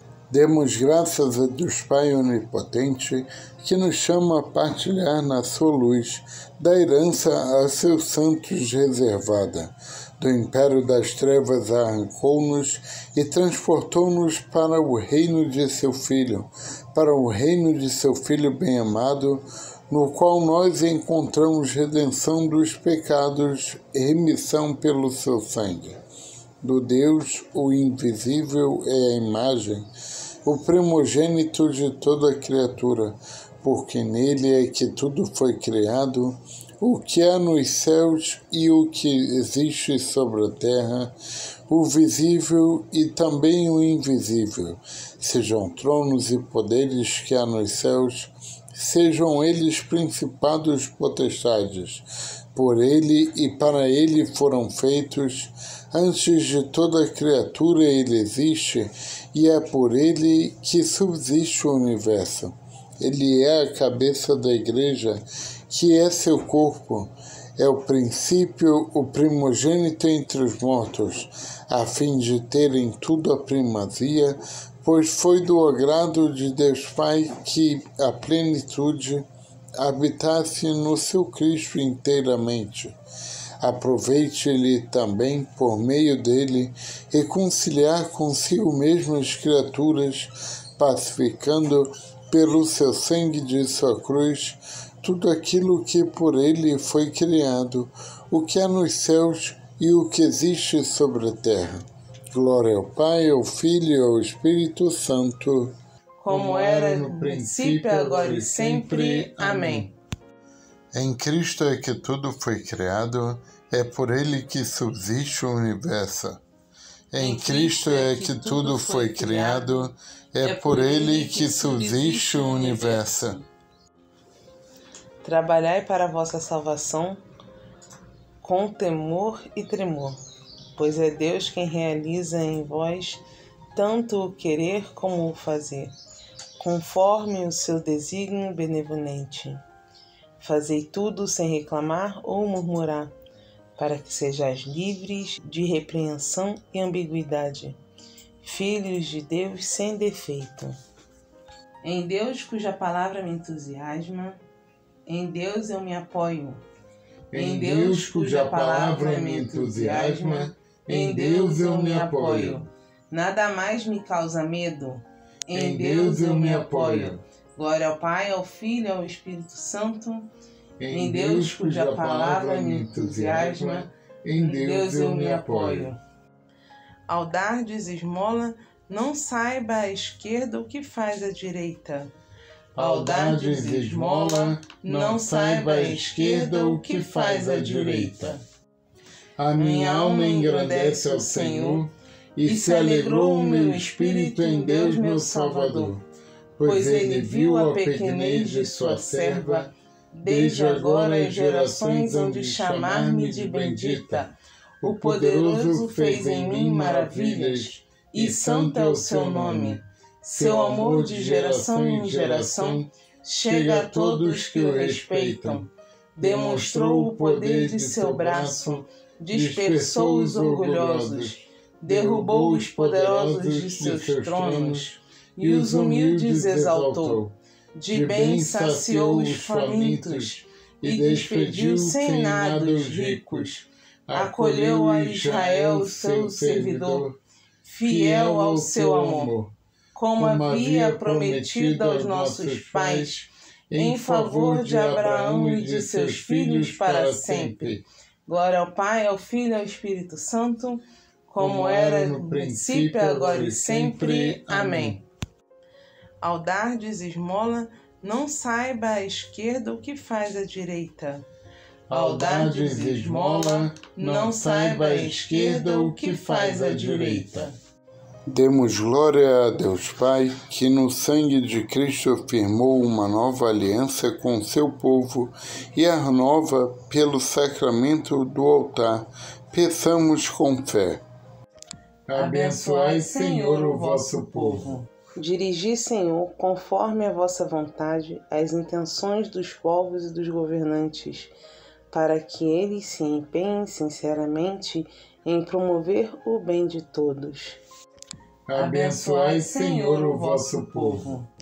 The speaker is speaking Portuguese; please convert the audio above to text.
Demos graças a Deus Pai Onipotente, que nos chama a partilhar na sua luz da herança a seus santos reservada. Do império das trevas arrancou-nos e transportou-nos para o reino de seu Filho, para o reino de seu Filho bem-amado, no qual nós encontramos redenção dos pecados e remissão pelo seu sangue. Do Deus, o invisível é a imagem, o primogênito de toda criatura, porque nele é que tudo foi criado, o que há nos céus e o que existe sobre a terra, o visível e também o invisível, sejam tronos e poderes que há nos céus, sejam eles principados potestades, por ele e para ele foram feitos, antes de toda criatura ele existe, e é por ele que subsiste o universo. Ele é a cabeça da igreja, que é seu corpo, é o princípio, o primogênito entre os mortos, a fim de ter em tudo a primazia, pois foi do agrado de Deus Pai que a plenitude habitasse no seu Cristo inteiramente. Aproveite-lhe também, por meio dele, reconciliar consigo mesmo as criaturas, pacificando pelo seu sangue de sua cruz tudo aquilo que por ele foi criado, o que há nos céus e o que existe sobre a terra Glória ao Pai, ao Filho e ao Espírito Santo, como era no princípio, agora e sempre. Amém. Em Cristo é que tudo foi criado, é por ele que subsiste o universo. Em Cristo é que tudo foi criado, é por ele que subsiste o universo. Trabalhai para a vossa salvação com temor e tremor pois é Deus quem realiza em vós tanto o querer como o fazer, conforme o seu desígnio benevolente. Fazei tudo sem reclamar ou murmurar, para que sejais livres de repreensão e ambiguidade, filhos de Deus sem defeito. Em Deus, cuja palavra me entusiasma, em Deus eu me apoio. Em Deus, cuja palavra me entusiasma, em Deus eu me apoio. Nada mais me causa medo. Em Deus eu me apoio. Glória ao Pai, ao Filho e ao Espírito Santo. Em Deus cuja palavra me entusiasma. Em Deus eu me apoio. Ao dardes esmola, não saiba a esquerda o que faz a direita. Ao dardes esmola, não saiba a esquerda o que faz a direita. A minha alma engrandece ao Senhor, e se alegrou o meu espírito em Deus, meu Salvador, pois ele viu a pequenez de sua serva. Desde agora as gerações hão de chamar-me de bendita. O poderoso fez em mim maravilhas, e santo é o seu nome. Seu amor de geração em geração chega a todos que o respeitam. Demonstrou o poder de seu braço dispersou os orgulhosos, derrubou os poderosos de seus tronos e os humildes exaltou. De bem saciou os famintos e despediu sem nada os ricos. Acolheu a Israel, seu servidor, fiel ao seu amor, como havia prometido aos nossos pais, em favor de Abraão e de seus filhos para sempre Glória ao Pai, ao Filho e ao Espírito Santo, como era no princípio, agora e sempre. Amém. Ao dardes esmola, não saiba a esquerda o que faz a direita. Audades e esmola, não saiba a esquerda o que faz a direita. Demos glória a Deus Pai, que no sangue de Cristo firmou uma nova aliança com seu povo e a renova pelo sacramento do altar. Peçamos com fé. Abençoai, Senhor, o vosso povo. Dirigi, Senhor, conforme a vossa vontade, as intenções dos povos e dos governantes, para que eles se empenhem sinceramente em promover o bem de todos. Abençoai, Senhor, o vosso povo.